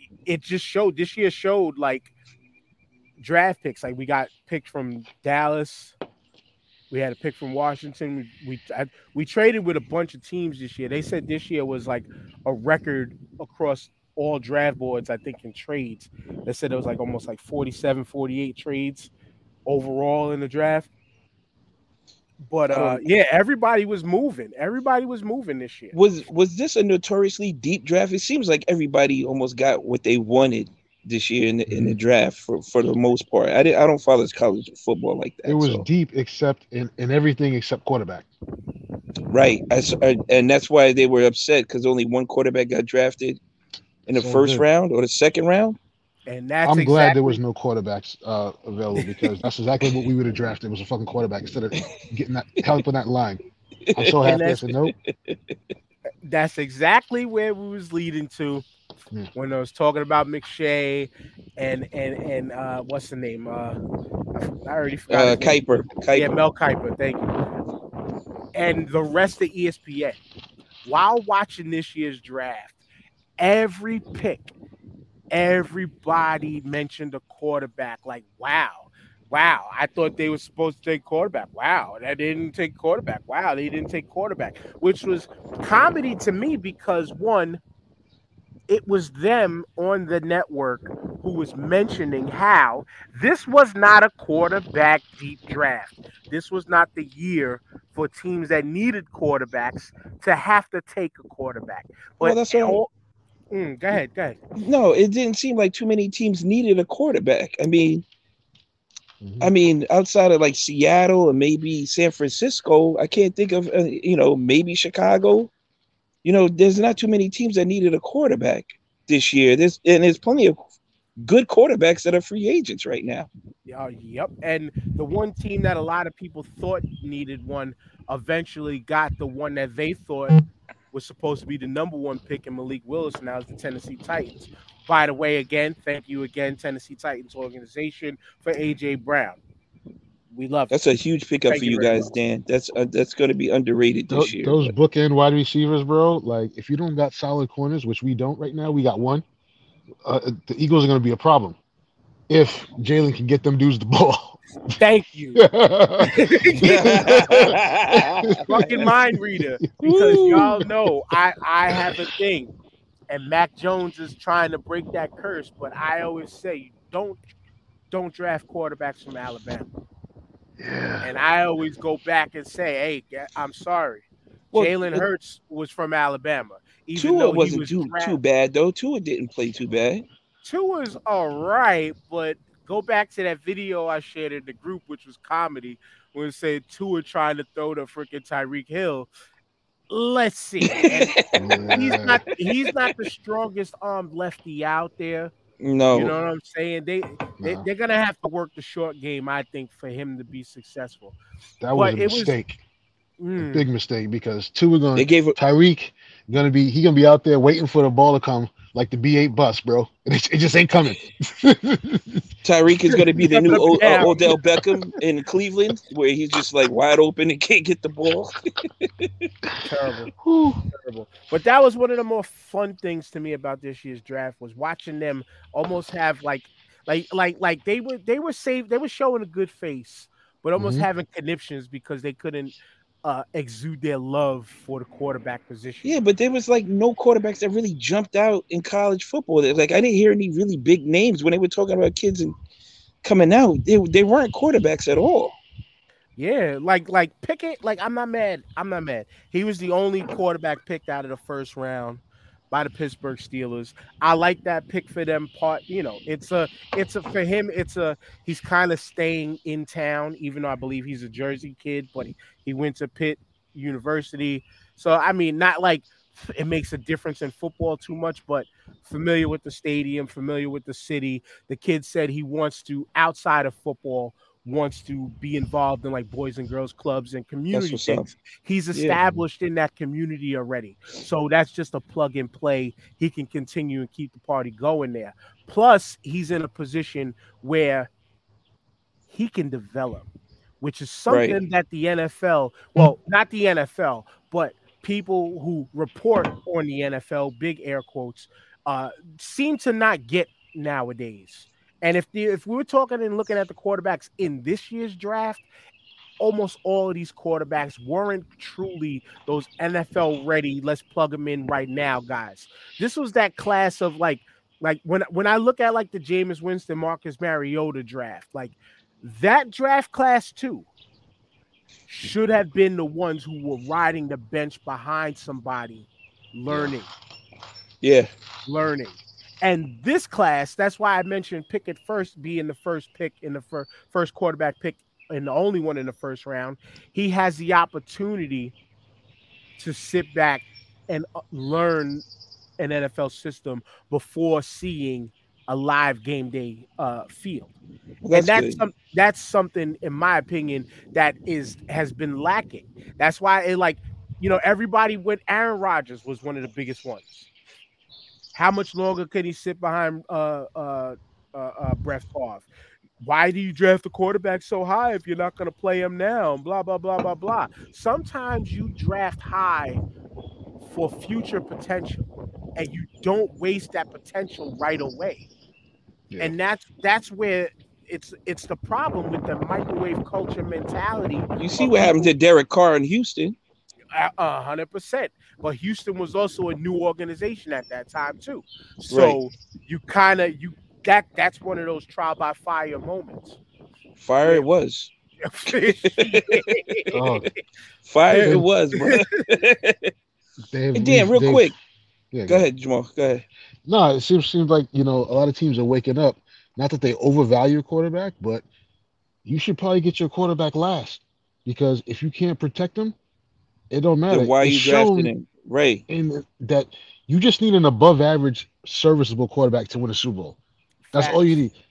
it just showed this year showed like draft picks. Like we got picked from Dallas. We had a pick from Washington. We we, I, we traded with a bunch of teams this year. They said this year was like a record across all draft boards, I think, in trades. They said it was like almost like 47, 48 trades overall in the draft. But uh, yeah, everybody was moving. Everybody was moving this year. Was was this a notoriously deep draft? It seems like everybody almost got what they wanted this year in the, in Mm-hmm. the draft for, for the most part. I did, I don't follow college football like that. It was so- deep except in, in everything except quarterback. right, I s- I- and that's why they were upset because only one quarterback got drafted in the So first good. round or the second round. And that's I'm glad there was no quarterbacks uh, available because that's exactly what we would have drafted was a fucking quarterback instead of getting that help on that line. I'm so And happy. I said nope. that's exactly where we was leading to Yeah. when I was talking about McShay and and and uh what's the name? Uh I, f- I already forgot. Uh. Kuiper, Kuiper. Yeah, Mel Kiper, thank you. And the rest of ESPN. While watching this year's draft, every pick, everybody mentioned a quarterback. Like, wow, wow. I thought they were supposed to take quarterback. Wow, they didn't take quarterback. Wow, they didn't take quarterback, which was comedy to me because one, it was them on the network who was mentioning how this was not a quarterback deep draft. This was not the year for teams that needed quarterbacks to have to take a quarterback. But Well, that's all- all- Mm, go ahead, go ahead. No, it didn't seem like too many teams needed a quarterback. I mean, Mhm. I mean, outside of like Seattle and maybe San Francisco, I can't think of uh, you know maybe Chicago. You know, there's not too many teams that needed a quarterback this year. There's and there's plenty of good quarterbacks that are free agents right now. Uh, yep. And the one team that a lot of people thought needed one eventually got the one that they thought was supposed to be the number one pick in Malik Willis. Now is the Tennessee Titans. By the way, again, thank you again, Tennessee Titans organization for AJ Brown. We love That's it. a huge pickup Thank for you you guys, much. Dan. That's uh, that's going to be underrated Tho- this year. those but- bookend wide receivers, bro. Like if you don't got solid corners, which we don't right now, we got one. Uh, the Eagles are going to be a problem if Jalen can get them dudes the ball. Thank you. fucking mind reader because y'all know I I have a thing, and Mac Jones is trying to break that curse. But I always say don't don't draft quarterbacks from Alabama, yeah. and I always go back and say, hey, I'm sorry, Well, Jalen Hurts was from Alabama. Even Tua though he wasn't was too too bad though. Tua didn't play too bad. Tua's all right, but go back to that video I shared in the group, which was comedy, when say Tua trying to throw to freaking Tyreek Hill. Let's see. He's not he's not the strongest armed lefty out there. No, You know what I'm saying? They, they No. they're gonna have to work the short game, I think, for him to be successful. That was But a it was- mistake, Mm. big mistake, because two are gonna. they going. gave Tyreek gonna be he gonna be out there waiting for the ball to come like the B8 bus, bro. It, it just ain't coming. Tyreek is going to be the new o- uh, Odell Beckham in Cleveland, where he's just like wide open and can't get the ball. Terrible. Whew. terrible. But that was one of the more fun things to me about this year's draft was watching them almost have like like like like they were they were saved they were showing a good face, but almost Mhm. having conniptions because they couldn't uh exude their love for the quarterback position. Yeah, but there was like no quarterbacks that really jumped out in college football. Like I didn't hear any really big names when they were talking about kids and coming out. They, they weren't quarterbacks at all. Yeah, like like Pickett, like I'm not mad. I'm not mad. He was the only quarterback picked out of the first round by the Pittsburgh Steelers. I like that pick for them part, you know, it's a it's a for him, it's a he's kind of staying in town, even though I believe he's a Jersey kid, but he, he went to Pitt University. So I mean, not like it makes a difference in football too much, but familiar with the stadium, familiar with the city. The kid said he wants to outside of football wants to be involved in like boys and girls clubs and community what's up. things. He's Yeah. established in that community already. So that's just a plug and play. He can continue and keep the party going there. Plus, he's in a position where he can develop, which is Right. something that the NFL, well, not the NFL, but people who report on the NFL, big air quotes, uh, seem to not get nowadays. And if the, if we were talking and looking at the quarterbacks in this year's draft, almost all of these quarterbacks weren't truly those NFL ready. Let's plug them in right now, guys. This was that class of like, like when when I look at like the Jameis Winston, Marcus Mariota draft, like that draft class too should have been the ones who were riding the bench behind somebody, learning Yeah, learning. And this class, that's why I mentioned Pickett first being the first pick in the fir- first quarterback pick and the only one in the first round. He has the opportunity to sit back and uh, learn an NFL system before seeing a live game day uh, field. Well, and that's some, that's something in my opinion that is has been lacking. That's why it like you know everybody went aaron Rodgers was one of the biggest ones how much longer can he sit behind uh uh uh, uh Brett Favre? Why do you draft a quarterback so high if you're not going to play him now? Blah blah blah blah blah. Sometimes you draft high for future potential, and you don't waste that potential right away Yeah. and that's that's where it's it's the problem with the microwave culture mentality. you see what happened to Derek Carr in Houston. A hundred percent. But Houston was also a new organization at that time too, so you kind of you that that's one of those trial by fire moments. Fire it was. Oh, Fire Yeah. it was, bro. they've, Dan, real they've- quick, Yeah, go ahead, Jamal. Go ahead. No, it seems seems like you know a lot of teams are waking up. Not that they overvalue a quarterback, but you should probably get your quarterback last because if you can't protect him, it don't matter. Then why are It's you drafting shown him? Right. in that you just need an above average, serviceable quarterback to win a Super Bowl. That's all you need.